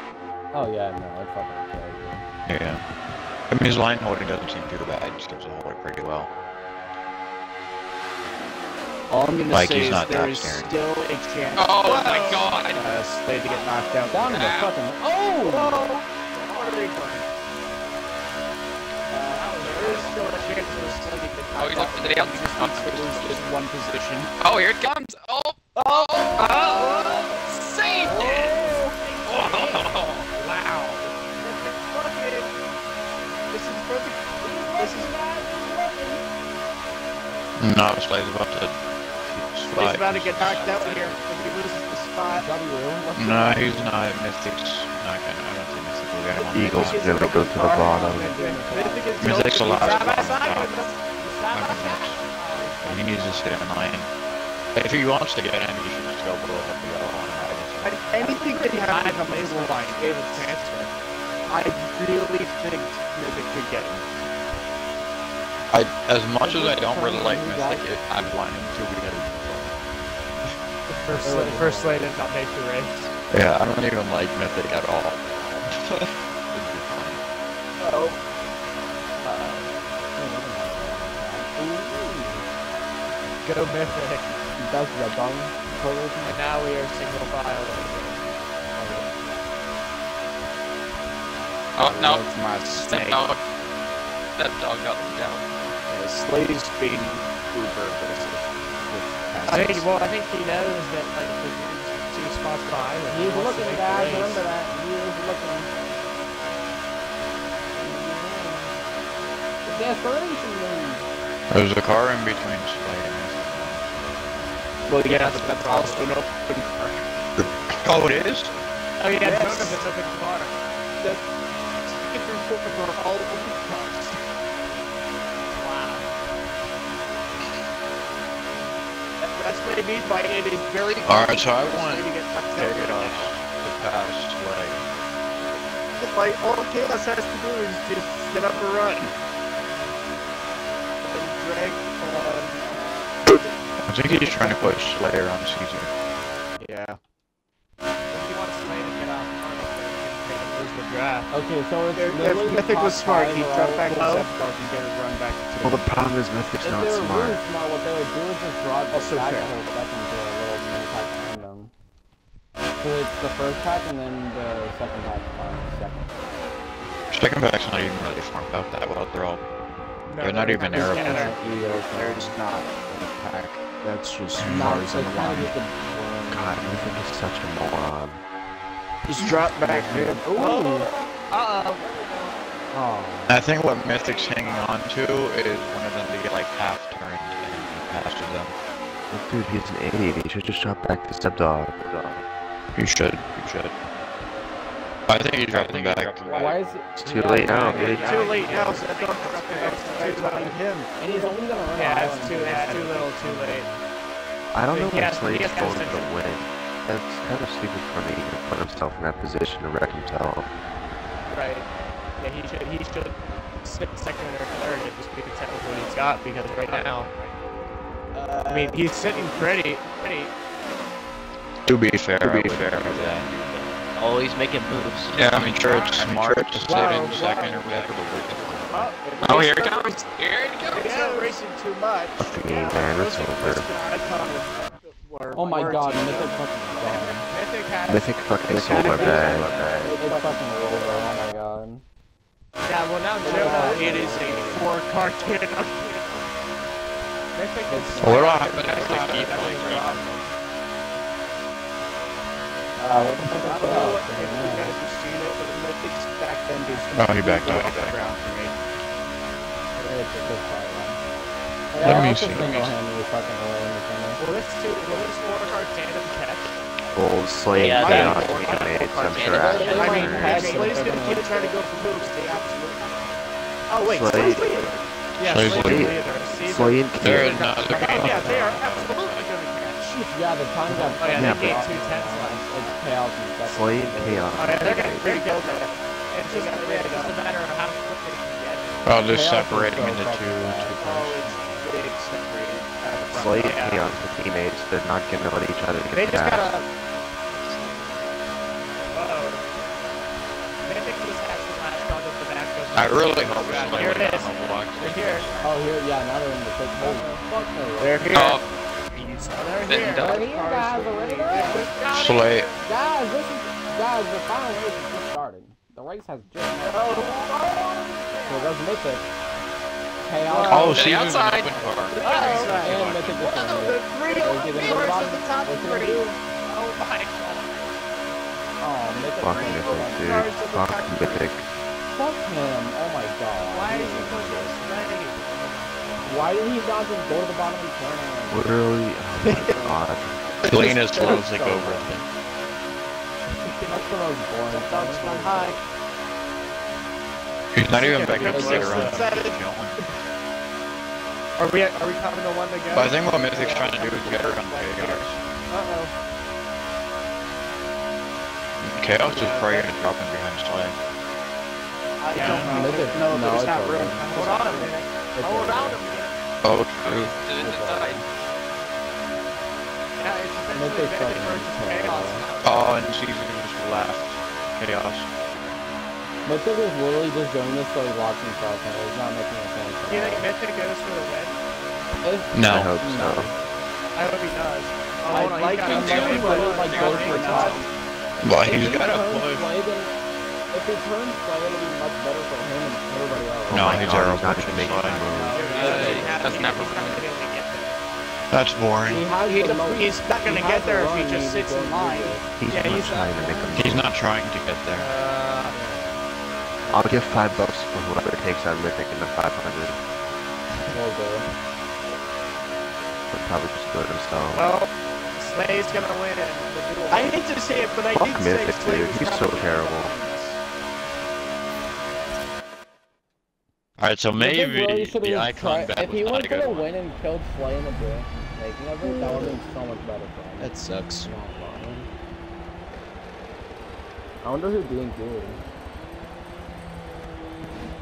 Oh yeah, no, it's fucking crazy. Yeah. I mean, his line holding doesn't seem too bad. He seems to hold it pretty well. All I'm gonna Like, say he's is not there top is staring. still a chance. Oh for, my god. Uh, Slade to get knocked out. Down in the fucking. Oh! Uh, there is still a chance for Slade to get knocked Oh, he looked out. to the He just needs to lose just one position. Oh, here it comes. Oh. Oh. oh. Saved it. Oh. Wow. This is perfect. This is No, Slade's about to He's about to get knocked out here if he loses the spot. No, he's not. Mythic's not gonna. I don't think Mythic will get him on Eagles the gonna go to the bottom. Mythic's a lot Side by of side fun. with. He needs to stay in line. If he wants to get in, he should just go below the yellow line. And Anything that happens on this line is a transfer. I really think that it could get him. I, as much as I don't really like Mythic, it, I want him to because First, sla- first slate did not make the race. yeah, I don't even like Mythic at all. Oh. Go mythic. That's the dong. And now we are single file. Oh, oh no. That's my Step snake. dog. Step dog got them down. Yeah, Slade's being uber aggressive. I think, passes. well, I think he knows that like the two spots behind him. He's He wants to looking, guys. race. Remember that. He is looking. The desperation lead. There's a car in between Slade and Mythic. Well, yeah, but that's also an open car. Oh, it is? Oh yeah, Yes. yes. it's open car. If you're for all of the cars. That- That's what I mean by it is very. Alright, so I want to get fucked up. Chaos to pass like Like all Chaos has to do is just get up and run. I think he's trying to put Slayer on Caesar. Yeah. He wants Slay to get off. Lose the draft. Okay, so it's If literally if Mythic was smart, he'd drop back to low. And get it run back Well, the problem is Mythic's If not they were smart. really smart, what they would do is just draw the Also fair. whole second to a little mini pack behind them. So it's the first pack and then the second pack on second. Second pack's not even really formed out that well. They're all they're not even There's Arab. They're just not in a pack. That's just Mars it's and the line. just a blend. God, Mythic is such a moron. Just drop back, man. Ooh. Oh. Uh-oh. Oh. I think what Mythic's hanging on to is one of them to get like half turned and he passes them. Dude, he's an idiot. He should just drop back to Subdog. You should. You should. I think he's dropping back. Why is it? It's too late now, dude. It's too late now, so don't drop it too behind him. And he's only gonna run Yeah, a it's too, it's too little, too late. I don't know He why has- he Slade's has to going have for the win. That's kind of stupid for me to put himself in that position to wreck himself. Right. Yeah, he should, he should sit second or third and just be content with what he's got because right now, I mean, he's sitting pretty, pretty. To be fair, to be fair, yeah. Always making moves. Yeah, I mean, sure, it's smart to sit Wow, in second or whatever, but Oh, here it comes. Here it comes. It's not racing too much. Fuck me, man, it's over. Oh my god, Mythic fucking gone. Mythic fucking sold our bag. It's fucking over, oh my god. Yeah, well now Jonah, it is a four car kid. Mythic is. Well, what about- Oh, he backed up. ground for me. It's a good fight, man. Let me see. single-handedly fucking rolling the finish. Will this two, will this four car tandem catch? Old Slade Yeah, Chaos yeah. teammates, I'm sure Yeah. after I mean, might this. have Slade's some gonna keep trying to go for moves. They absolutely. Oh wait, Slade. Slade's. Yeah, Slade's Slade's leading. leader. Slade and They're King. not. Oh yeah, they are absolutely gonna catch. Yeah, the time got Oh yeah, Yeah, they but- gave two tenths left. It's chaos and stuff. Slade and Chaos. Oh yeah, they're getting pretty killed that. It's just, yeah, it's just a matter of how quick they can get. I'll just uh, Chaos separate is them so into two. fucking bad. two Oh, cars. it's big separated. out of the front. Slade and Yeah. Chaos are teammates. They're not gonna let each other They get just past. gotta. Uh-oh. Mythic just has to latch onto the back I really hope Yeah, Slayer Here it is. on the block. They're here. Oh, here, yeah, now they're in the thick hole. Fuck no. They're here. Oh, They're here. done. We're here, guys, we're ready to go. Slay. Guys, this is, guys, the final race has just started. The race has just started. So there's Mythic. Chaos. Oh, To the Caesar's an outside. open car. and Mythic just Wow, won the three Are you gonna go leaders bottom? of the top What's he gonna three. Oh my god. Oh, Mythic. Fuck wins. Mythic, dude. Fuck Mythic. Fuck him. Oh my god. Why is he pushing Slade? Why did he not just go to the bottom and turn around? Literally, oh my god. Lena slows like over. That's the most boring Dogs thing. on high. He's not even back up later on. let's set it. Are we, are we coming to one to go? But I think what Mythic's trying to do is get her on Chaos. Uh-oh. Chaos is probably gonna drop in behind Slay. I Yeah. don't know. No, no, there's it's not over. room. Hold on a minute. Hold on a minute. Oh, true. to the side. Yeah, it's essentially Mythic Mythic fucking versus. Chaos. Oh, and Caesar just left. Chaos. Mythic is literally just doing this so he locks himself in. He's not making a sense. Do you think Mythic goes for the win? No. I hope so. I hope he does. Oh, I'd hold on, like him got to a do really like, one. go for got top. Well, he's got a turns push. If he turns Slay, it'll be much better for him and everybody else. No, oh my he's God, zero he's not gonna make Slay. it move. Yeah, he has- That's he- never he's not gonna be able to get there. That's boring. He- he's not gonna get there if he just sits in line. He's Yeah, not he's- trying to make a He's not trying to get there. Uh, I'll give five bucks for whoever takes out Mythic in the 500. Will do. He'll probably just do it himself. well, Slay's gonna win. I hate to say it, but I Fuck did say Mythic, Slade dude. He's so gonna terrible. Alright, so maybe Willie the icon tried- If he not was a gonna one. win and killed Slay in the direct making of it, that would've been so much better for him. That sucks. I wonder who DNQ is.